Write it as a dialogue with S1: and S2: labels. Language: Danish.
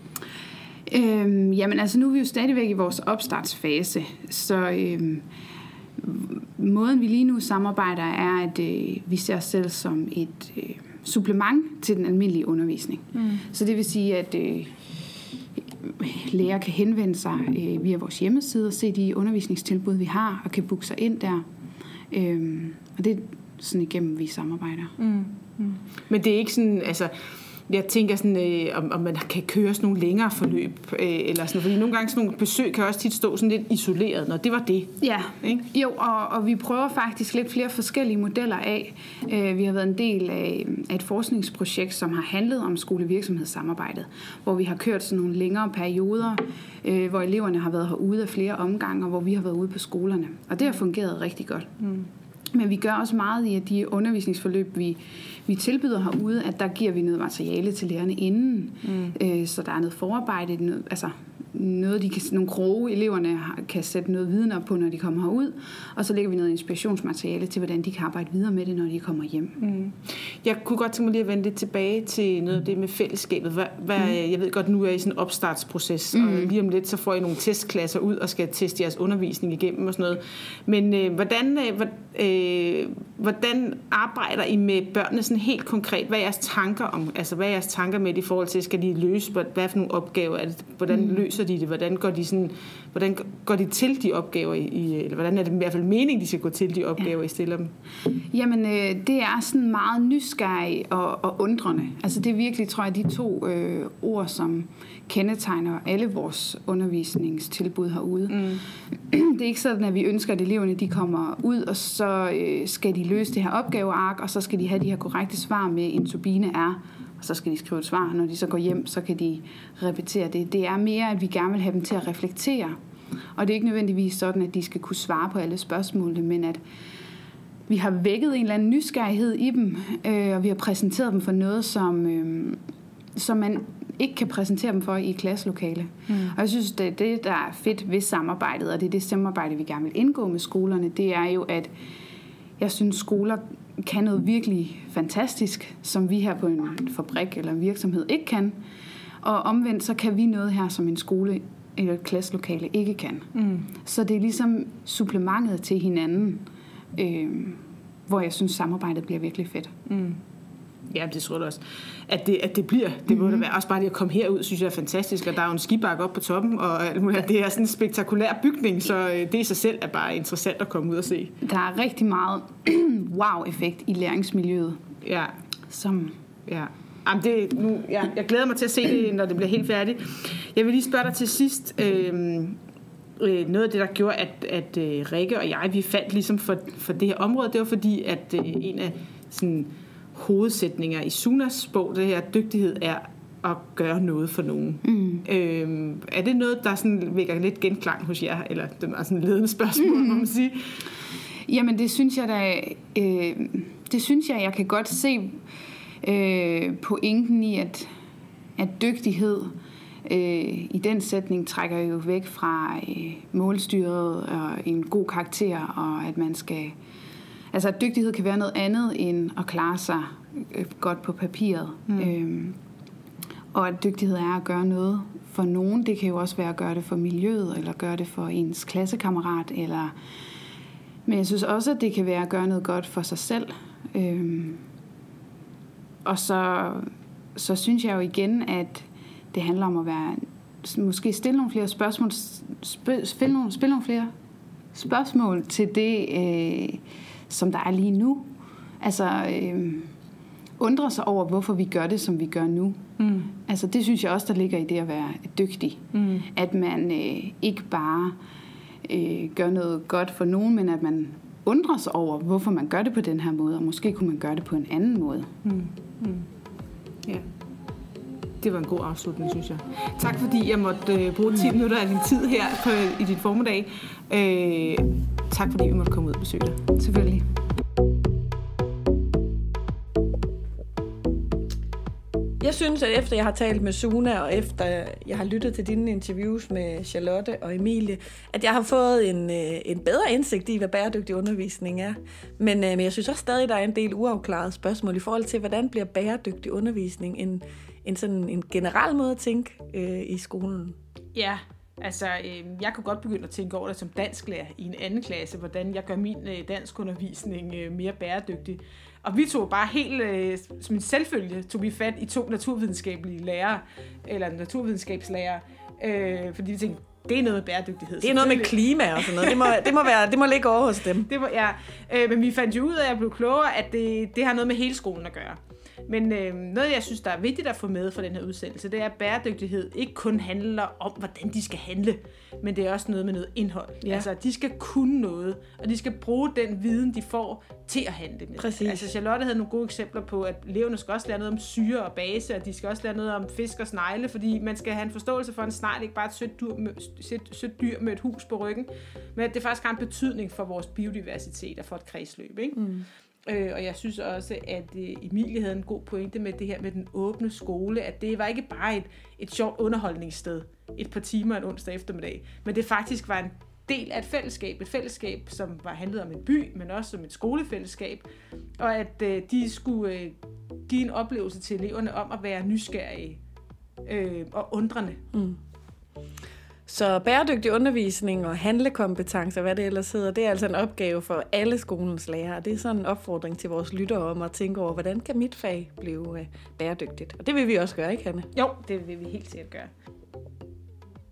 S1: Øhm, jamen altså nu er vi jo stadigvæk i vores opstartsfase, så øhm, måden vi lige nu samarbejder er, at øh, vi ser os selv som et øh, supplement til den almindelige undervisning. Mm. Så det vil sige, at øh, lærer kan henvende sig øh, via vores hjemmeside og se de undervisningstilbud, vi har, og kan booke sig ind der. Øhm, og det er sådan igennem, vi samarbejder. Mm.
S2: Mm. Men det er ikke sådan, altså jeg tænker sådan, øh, om, om man kan køre sådan nogle længere forløb, øh, eller sådan, fordi nogle gange sådan nogle besøg kan også tit stå sådan lidt isoleret, når det var det.
S1: Ja, ikke? jo, og, og vi prøver faktisk lidt flere forskellige modeller af. Øh, vi har været en del af, af et forskningsprojekt, som har handlet om skolevirksomhedssamarbejdet, hvor vi har kørt sådan nogle længere perioder, øh, hvor eleverne har været herude af flere omgange, og hvor vi har været ude på skolerne. Og det har fungeret rigtig godt. Mm. Men vi gør også meget i, at de undervisningsforløb, vi, vi tilbyder herude, at der giver vi noget materiale til lærerne inden. Mm. Øh, så der er noget forarbejde, noget, altså noget, de kan, nogle kroge, eleverne kan sætte noget viden op på, når de kommer herud. Og så lægger vi noget inspirationsmateriale til, hvordan de kan arbejde videre med det, når de kommer hjem. Mm.
S2: Jeg kunne godt tænke mig lige at vende lidt tilbage til noget af det med fællesskabet. Hvad, hvad, mm. Jeg ved godt, nu er I sådan en opstartsproces, mm. og lige om lidt, så får I nogle testklasser ud og skal teste jeres undervisning igennem og sådan noget. Men øh, hvordan, øh, øh, hvordan arbejder I med børnene sådan helt konkret? Hvad er jeres tanker om, altså hvad er jeres tanker med i forhold til, skal de løse, hvad hvad for nogle opgaver er det? Hvordan mm. løser de det? Hvordan går de, sådan, hvordan går de til de opgaver, I, eller hvordan er det i hvert fald meningen, de skal gå til de opgaver, I stiller dem?
S1: Jamen, øh, det er sådan meget nysgerrig og, og undrende. Altså det er virkelig, tror jeg, de to øh, ord, som kendetegner alle vores undervisningstilbud herude. Mm. Det er ikke sådan, at vi ønsker, at eleverne de kommer ud, og så øh, skal de løse det her opgaveark, og så skal de have de her korrekte svar med, en turbine er, og så skal de skrive et svar. Når de så går hjem, så kan de repetere det. Det er mere, at vi gerne vil have dem til at reflektere. Og det er ikke nødvendigvis sådan, at de skal kunne svare på alle spørgsmålene, men at vi har vækket en eller anden nysgerrighed i dem, øh, og vi har præsenteret dem for noget, som, øh, som man ikke kan præsentere dem for i et klasselokale. Mm. Og jeg synes, det, det, der er fedt ved samarbejdet, og det er det samarbejde, vi gerne vil indgå med skolerne, det er jo, at jeg synes, skoler kan noget virkelig fantastisk, som vi her på en fabrik eller en virksomhed ikke kan. Og omvendt, så kan vi noget her, som en skole eller et klasselokale ikke kan. Mm. Så det er ligesom supplementet til hinanden, øh, hvor jeg synes, samarbejdet bliver virkelig fedt.
S2: Ja, det tror jeg også. At det, at det bliver, det må mm-hmm. det være. Også bare det at komme herud, synes jeg er fantastisk. Og der er jo en skibakke op på toppen, og alt muligt. det er sådan en spektakulær bygning, så øh, det i sig selv er bare interessant at komme ud og se.
S1: Der er rigtig meget wow-effekt i læringsmiljøet,
S2: Ja,
S1: som
S2: ja. Jamen det, nu, ja, jeg glæder mig til at se det, når det bliver helt færdigt. Jeg vil lige spørge dig til sidst. Øh, øh, noget af det, der gjorde, at, at øh, Rikke og jeg, vi faldt ligesom for, for det her område, det var fordi, at øh, en af sådan, hovedsætninger i Sunas bog, det her dygtighed, er at gøre noget for nogen. Mm. Øhm, er det noget, der sådan vækker lidt genklang hos jer? Eller det er sådan et ledende spørgsmål, mm. må man sige.
S1: Jamen, det synes jeg da, øh, det synes jeg, jeg kan godt se øh, pointen i, at, at dygtighed øh, i den sætning trækker jo væk fra øh, målstyret og en god karakter, og at man skal... Altså, at dygtighed kan være noget andet end at klare sig øh, godt på papiret. Mm. Øh, og at dygtighed er at gøre noget for nogen. Det kan jo også være at gøre det for miljøet, eller gøre det for ens klassekammerat, eller men jeg synes også, at det kan være at gøre noget godt for sig selv. Øhm, og så, så synes jeg jo igen, at det handler om at være måske stille nogle flere spørgsmål, sp- spille, nogle, spille nogle flere spørgsmål til det, øh, som der er lige nu. Altså øh, undre sig over, hvorfor vi gør det, som vi gør nu. Mm. Altså det synes jeg også, der ligger i det at være dygtig. Mm. At man øh, ikke bare øh, gør noget godt for nogen, men at man undrer sig over, hvorfor man gør det på den her måde, og måske kunne man gøre det på en anden måde.
S2: Ja. Det var en god afslutning, synes jeg. Tak fordi jeg måtte øh, bruge 10 minutter af din tid her på, i dit formiddag. Øh, tak fordi vi måtte komme ud og besøge dig.
S1: Selvfølgelig.
S3: Jeg synes, at efter jeg har talt med Suna, og efter jeg har lyttet til dine interviews med Charlotte og Emilie, at jeg har fået en, øh, en bedre indsigt i, hvad bæredygtig undervisning er. Men, øh, men jeg synes også stadig, der er en del uafklarede spørgsmål i forhold til, hvordan bliver bæredygtig undervisning en, en sådan en generel måde at tænke øh, i skolen.
S2: Ja, altså øh, jeg kunne godt begynde at tænke over det som dansklærer i en anden klasse, hvordan jeg gør min øh, danskundervisning øh, mere bæredygtig. Og vi tog bare helt øh, som en selvfølge, tog vi fat i to naturvidenskabelige lærere, eller naturvidenskabslærer, øh, fordi vi tænkte, det er noget med bæredygtighed.
S3: Det er noget med klima og sådan noget. Det må, det må, være, det må ligge over hos dem.
S2: Det var, ja. Øh, men vi fandt jo ud af, at jeg blev klogere, at det, det har noget med hele skolen at gøre. Men øh, noget, jeg synes, der er vigtigt at få med for den her udsendelse, det er, at bæredygtighed ikke kun handler om, hvordan de skal handle, men det er også noget med noget indhold.
S3: Ja.
S2: Altså, de skal kunne noget, og de skal bruge den viden, de får, til at handle med.
S3: Præcis.
S2: Altså, Charlotte havde nogle gode eksempler på, at eleverne skal også lære noget om syre og base, og de skal også lære noget om fisk og snegle, fordi man skal have en forståelse for, at en snegl ikke bare et sødt dyr med, sødt, sødt dyr med et hus på ryggen, men at det faktisk har en betydning for vores biodiversitet og for et kredsløb. Ikke? Mm. Øh, og jeg synes også, at øh, Emilie havde en god pointe med det her med den åbne skole, at det var ikke bare et, et sjovt underholdningssted et par timer en onsdag eftermiddag, men det faktisk var en del af et fællesskab. Et fællesskab, som var handlet om en by, men også som et skolefællesskab. Og at øh, de skulle øh, give en oplevelse til eleverne om at være nysgerrige øh, og undrende. Mm.
S3: Så bæredygtig undervisning og handlekompetencer, hvad det ellers hedder, det er altså en opgave for alle skolens lærere. Det er sådan en opfordring til vores lyttere om at tænke over, hvordan kan mit fag blive øh, bæredygtigt? Og det vil vi også gøre, ikke Hanne?
S2: Jo, det vil vi helt sikkert gøre.